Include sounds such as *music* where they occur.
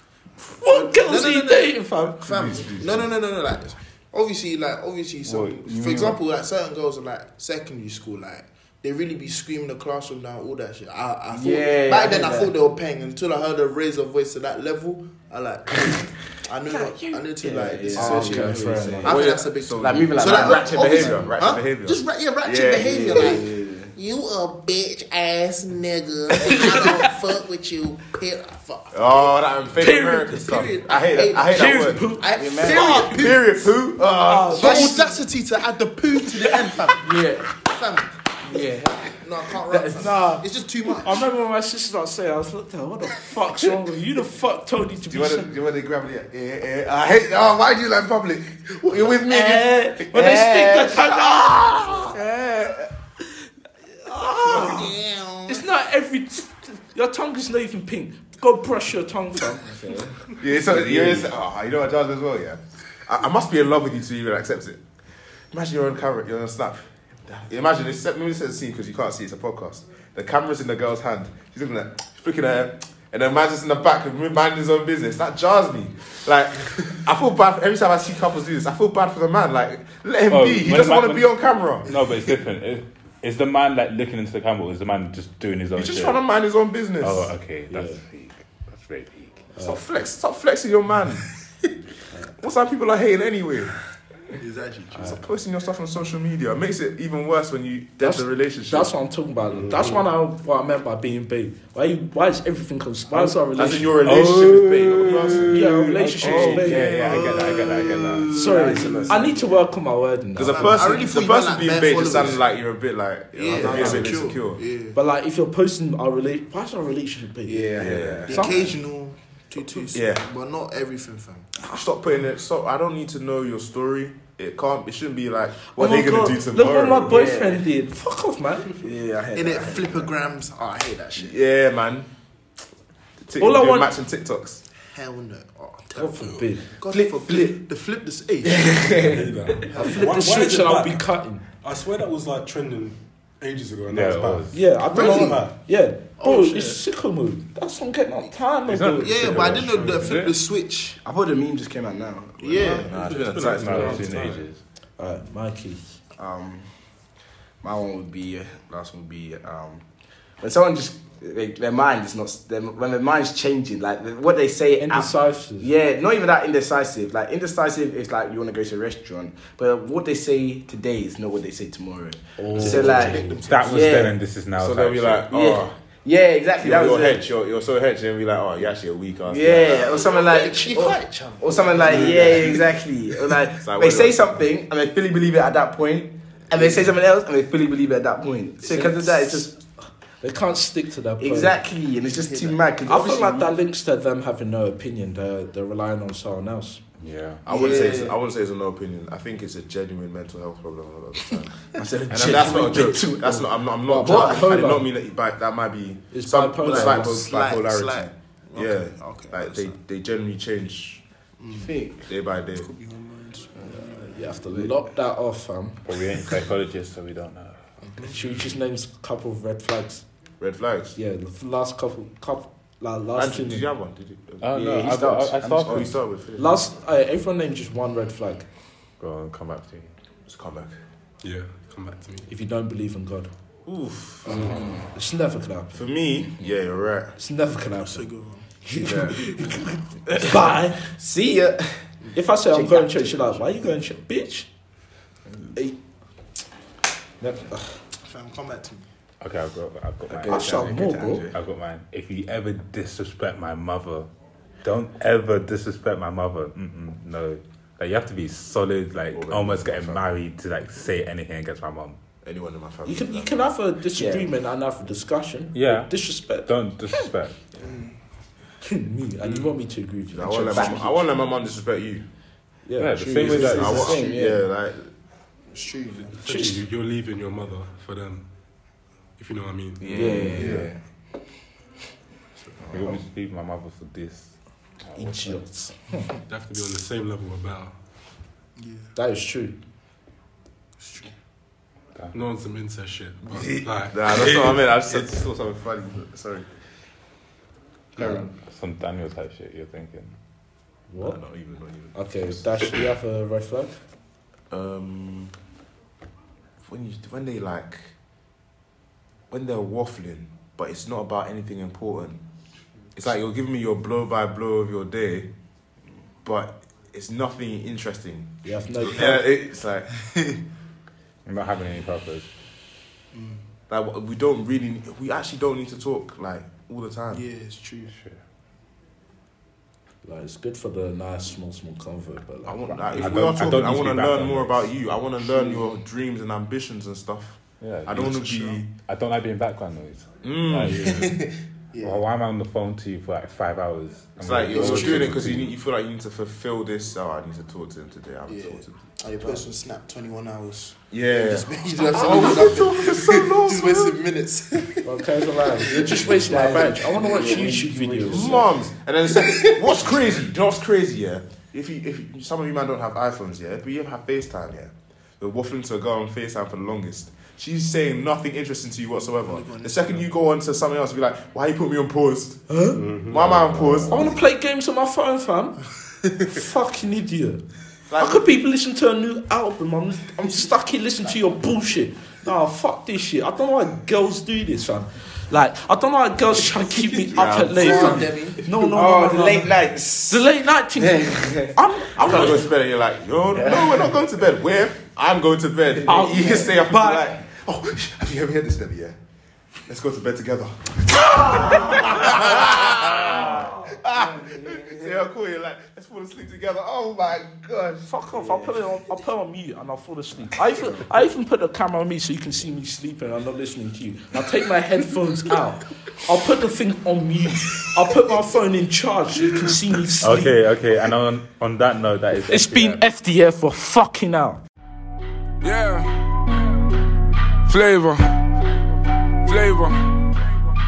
What girls No, no, are you no, no. dating, fam? Fam, no, no, no, no, no. Like, obviously, like, obviously, some. What, you mean for example, like, certain girls in like secondary school, like, they really be screaming the classroom down, all that shit. I, I thought Yeah, back I heard then I that. thought they were paying until I heard her raise her voice to that level. I like, I knew, not, I knew to like disassociate. okay, fair myself. enough. I think that's a big. Like moving like So, that. like, ratchet obviously- behavior. Ratchet Huh? behavior. Just ra- yeah, ratchet Yeah, behavior. yeah, like, you a bitch ass nigga. I don't *laughs* fuck with you. Period. Fuck. Oh, that fake American stuff. Period. I hate that. I hate that word. I Period, fuck. Period, poo. Ah, Uh, The audacity to add the poo to the end, fam. Yeah. Fam. Yeah. No, I can't rap. fam. Nah. It's just too much. I remember when my sister started saying, I was looked at her, what the fuck's wrong with you? You the fuck told you to do be you want to? separate. Do you want to grab it? Yeah, yeah, yeah. I hate. Oh, why do you like public? You're with me. again? Eh, When they stick the tongue out. Damn. It's not every. Your tongue is not even pink. Go brush your tongue, fam. Yeah, so you're just, oh, you know what does as well, yeah. I, I must be in love with you to even accept it. Imagine you're on camera, you're on snap. Imagine this. Let me set the scene because you can't see it's a podcast. The camera's in the girl's hand. She's looking at, she's flicking at her, and the man's just in the back and minding his own business. That jars me. Like, I feel bad for, every time I see couples do this. I feel bad for the man. Like, let him Oh, be. He when doesn't the man- want to be on camera. No, but it's different. It, is the man like looking into the camera? Or is the man just doing his own He's just Oh, shit? trying to mind his own business. Oh, okay. That's peak. That's very peak. Stop flex. Stop flexing your *laughs* man. What's that people are hating anyway? It's actually true. Stop posting your stuff on social media. It makes it even worse when you dead That's- the relationship. That's what I'm talking about. That's what I, what I meant by being bait. Why, you- why is everything. Cons- why is our As relationship. in your relationship with babe, Oh. not with person. Yeah, our relationship is bait. Oh, Yeah, yeah, I get that. I get that. I get that. Sorry, I need to work on my wording. Because the Now. person, really the thought you meant person like being bare bait just sounded followers. like you're a bit like, yeah, Yeah, I'm being a that's bit secure. insecure. Yeah. Oh But like, if you're posting our relationship, why is our relationship bait? Yeah. The Some- occasional Too too soon. Yeah. But not everything, fam. Stop putting it. Stop. I don't need to know your story. It can't. It shouldn't be like what Oh they my gonna God, do tomorrow. Look what my boyfriend did. Fuck off, man. Yeah, I hear In it, that. flippergrams. Oh, I hate that shit. Yeah, man. Tick, All I doing want- matching TikToks. Hell no. Oh, terrible. God forbid. God Flip, forbid. flip. The flip this age. I hate that. Flip Why- the why is switch it and I'll back? be cutting. I swear that was like trending ages ago, and Yeah, that it was was. bad. Yeah, I Really? don't know. Yeah. Bro, Oh, shit. it's sicko mode. That's on getting up time, It's bro. not- Yeah, but I didn't know the flip Yeah. the switch. I thought the meme just came out now. Yeah. Nah, It's been a tight long man. time. ages. Alright, Mikey. Um, my one would be uh, last one would be um, when someone just like, their mind is not their, when their mind's changing like what they say out- Indecisive. Yeah, not even that indecisive. Like indecisive is like you want to go to a restaurant, but what they say today is not what they say tomorrow. so like Oh. That was yeah. then and this is now. So they'll be like, Yeah, oh, yeah, exactly. That you're, was you're it. hedge. You're, you're so hedge. And be like, oh, you're actually a weak ass. Yeah, or something like *laughs* Oh. She or, quite chum. or something like yeah, exactly. Or like It's like, they what say do I- something and they fully believe it at that point, and they say something else and they fully believe it at that point. So because of that, it's just They can't stick to that point. Exactly, and it's just too mad. I 'cause feel obviously- like that links to them having no opinion. They're, they're relying on someone else. yeah. I wouldn't say it's, Yeah. I wouldn't say it's no opinion. I think it's a genuine mental health problem a lot *laughs* of the time. I said, And that's not a joke. That's not. I'm not. I'm not. Bipolar. joking. I did not mean that. But that might be. It's some- bipolar. slight Like, bo- slight, bipolarity. slight. Yeah. Okay, okay, like they, they generally change think. day by day. You have to lock that off, fam. But we ain't psychologists, so we don't know. Should we just name a couple of red flags? Red flags. Yeah, the last couple, couple like last Andrew, two. did you have one? Did you? Oh Yeah, no, he I, got, starts. I, I I'm started. oh, you started with Philip. Last, uh, everyone named just one red flag. Go on, come back to you. Just come back. Yeah, come back to me. If you don't believe in God, Mm. Oof. it's never gonna happen. For me, yeah, you're right. It's never gonna So happen. good one. *laughs* Bye. See ya. If I say I'm going to church, you're like, why are you going to church, bitch? Hey. Never- ugh, Fam, come back to me. Okay, I've got, I've got mine. I shall more, bro. I've got mine. If you ever disrespect my mother, don't ever disrespect my mother. Mm-mm, no, like you have to be solid. Like almost getting married to like say anything against my mum. Anyone in my family. You can you like, can have a disagreement and have a discussion. Yeah. but Disrespect Don't disrespect. *laughs* me, and you want me to agree with you. I won't let my mum- I won't let my mum disrespect you. Yeah, yeah, the same way I that won't- same, yeah. yeah, like It's true. man. Essentially, you- You're leaving your mother for them, if you know what I mean. yeah, you want me to leave my mother for this. idiots. They have to be on the same level or better. Yeah. That is true. It's true. No on some incest shit, but like, Nah, that's not what I meant. I *laughs* just said- saw something funny. Sorry. Some Daniel type shit you're thinking. What? Nah, not even. Not even. Okay, Dash, do you have a red flag? um when you when they like when they're waffling but it's not about anything important it's like you're giving me your blow by blow of your day but it's nothing interesting You have no. *laughs* yeah it's like I'm not having any purpose. like we don't really we actually don't need to talk like all the time Yeah, it's true. Like, it's good for the nice small small convo, but I like, want like, if I we are don't- I talking, don't I, need to want to be learn background more noise. about you. I want to learn your dreams and ambitions and stuff. Yeah, I don't want to be. I don't like being background noise. Mm, Like, Yeah. well, why am I on the phone to you for like five hours? it's I'm like like, you're oh, doing it because you need, you feel like you need to fulfill this. Oh, I need to talk to him today. I'm Yeah. talking to him. Oh, your post on Snap 21 hours. You Yeah. just *laughs* been- you don't have Oh, something Just wasted minutes. okay, it's allowed. You're just wasting my badge. I want to watch YouTube videos. Moms. And then the second, what's crazy? You know what's crazy, yeah? If you, if you, some of you man don't have iPhones, yeah, but you have FaceTime, yeah. We're waffling to a girl on FaceTime for the longest. She's saying nothing interesting to you whatsoever. The second you go on to something else, be like, why you put me on pause? Huh? Why am I on pause? I want to play games on my phone, *laughs* fam. Fucking idiot. Like- How could people listen to a new album? I'm, I'm stuck here listening to your bullshit. Nah, fuck this shit. I don't know why girls do this, fam. Like, I don't know why girls try to keep me up at late, Come on, fam. Demi. No, no, no, Oh, no, no, the late no. nights. The late night thing. I'm, I'm I'm trying to go not. to bed, and you're like, yo, no, we're not going to bed. Where? I'm going to bed. Oh, you can stay up and but- be like, oh, have you ever heard this, Debbie? Yeah. Let's go to bed *laughs* together. *laughs* Ah, yeah, cool. You're like, let's fall asleep together. Oh my god. Fuck off! I'll put it on. I'll put it on mute and I'll fall asleep. I even I even put the camera on me so you can see me sleeping. I'm not listening to you. I'll take my headphones out. I'll put the thing on mute. I'll put my phone in charge so you can see me sleep. Okay, okay. And on on that note, that is. It's been FDF for fucking out. Yeah. Flavor. Flavor.